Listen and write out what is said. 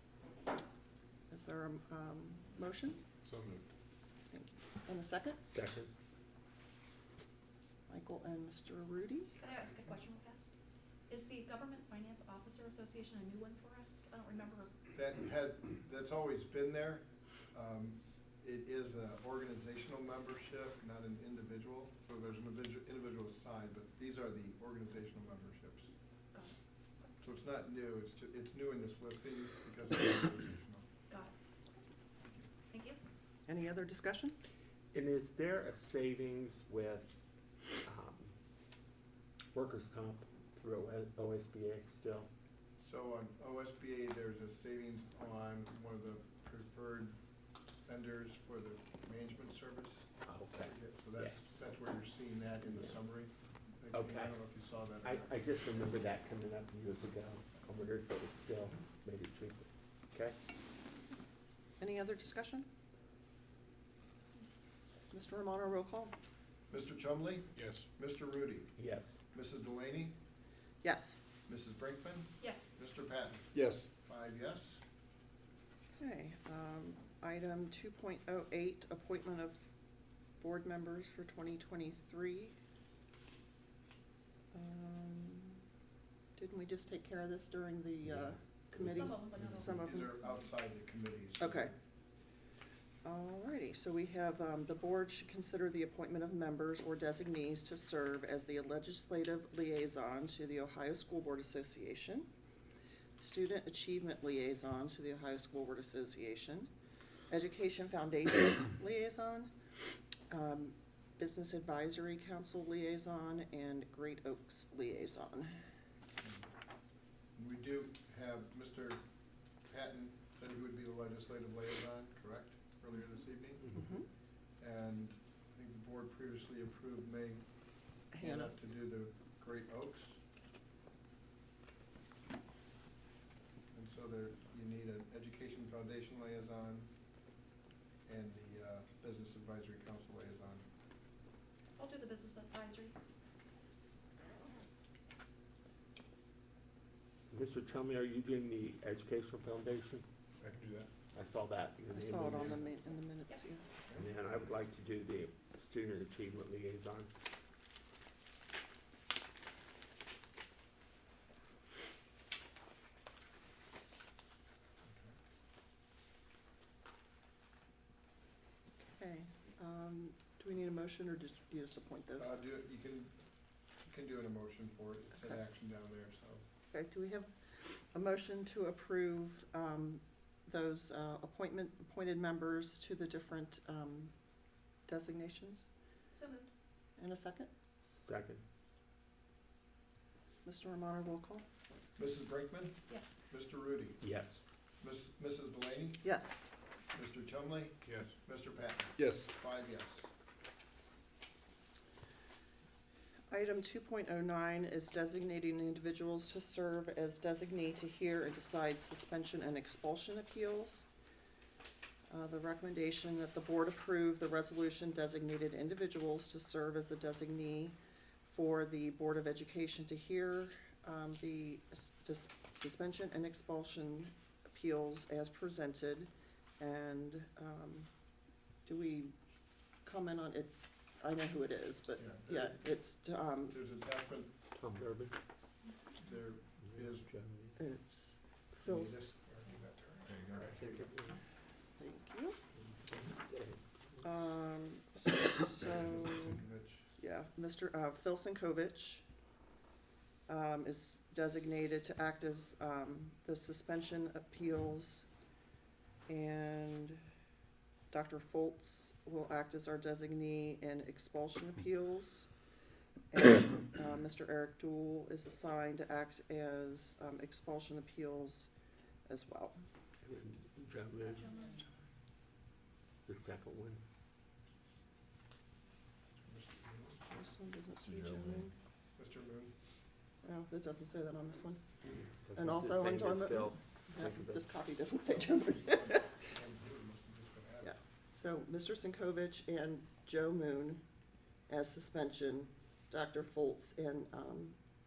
Is there a, um, motion? So moved. Thank you. And a second? Second. Michael and Mr. Rudy? Can I ask a question real fast? Is the Government Finance Officer Association a new one for us? I don't remember. That had, that's always been there. Um, It is an organizational membership, not an individual, so there's an individu- individual side, but these are the organizational memberships. Got it, So it's not new, it's, ju- it's new in this listing because it's organizational. got it. Thank you. Any other discussion? And is there a savings with um, workers' comp through O- OSBA still? So on OSBA, there's a savings on one of the preferred vendors for the management service. Okay. So that's, that's where you're seeing that in the summary. that came out. I Okay. don't know if you saw that or I, not. I just remember that coming up years ago. I wondered if it was still maybe cheaper. Okay? Any other discussion? Mr. Romano, roll call. Mr. Chumley, Yes. Mr. Rudy, Yes. Mrs. Delaney, Yes. Mrs. Brinkman, Yes, Mr. Patton. Yes. Five yes. Okay, um, item two point oh eight, appointment of board members for twenty twenty-three. Um, Didn't we just take care of this during the, uh, Yeah. committee? some of them, but not all. Some of These them. are outside the committees. Okay. Alrighty, so we have, um, the board should consider the appointment of members or designees to serve as the legislative liaison to the Ohio School Board Association, student achievement liaison to the Ohio School Board Association, education foundation liaison, um, business advisory council liaison, and Great Oaks liaison. And um, We do have Mr. Patton said he would be the legislative liaison, correct, earlier this evening? Mhm. And I think the board previously approved May Hannah, Hannah to do the Great Oaks. And so there, you need an education foundation liaison and the uh, business advisory council liaison. I'll do the business advisory. Mr. Chumley, are you doing the Educational Foundation? I can do that. I saw that. your I name saw it on the there. ma- in the minutes, yeah. And then I would like to do the Student Achievement Liaison. Okay, um, do we need a motion or just, you just appoint those? Uh, do, it- you can, you can do an emotion for it, it's an Okay. action down there, so. Okay, do we have a motion to approve, um, those, uh, appointment, appointed members to the different, um, designations? So moved. In a second, Second. Mr. Romano, roll call? Mrs. Brinkman, Yes, Mr. Rudy, Yes. Miss, Mrs. Delaney, Yes. Mr. Chumley, Yes. Mr. Patton, Yes. five yes. Item two point oh nine is designating individuals to serve as designee to hear and decide suspension and expulsion appeals. Uh, the recommendation that the board approve the resolution designated individuals to serve as the designee for the Board of Education to hear, um, the s- dis- suspension and expulsion appeals as presented. And, um, do we comment on, it's, I know who it is, but Uh, yeah, there- it's, um, There's attachment, Tom Durbin. there is. it's Phil's, Need this? Or give that to her? There you go. thank you. Okay. Um, so, Which- yeah, Mr., uh, Phil Sinkovich, um, is designated to act as, um, the suspension appeals. And Dr. Foltz will act as our designee in expulsion appeals. And, uh, Mr. Eric Dool is assigned to act as, um, expulsion appeals as well. And Drummond, John Lynch. the second one. Mr. Moon? This one doesn't say Yeah, John we- Moon. Mr. Moon, No, it doesn't say that on this one. So And it's the also same on as Drummond. Phil. Yeah, Second This best. copy doesn't say Joe Moon. Tom Moon must have just been added. Yeah. So Mr. Sinkovich and Joe Moon as suspension, Dr. Foltz and um,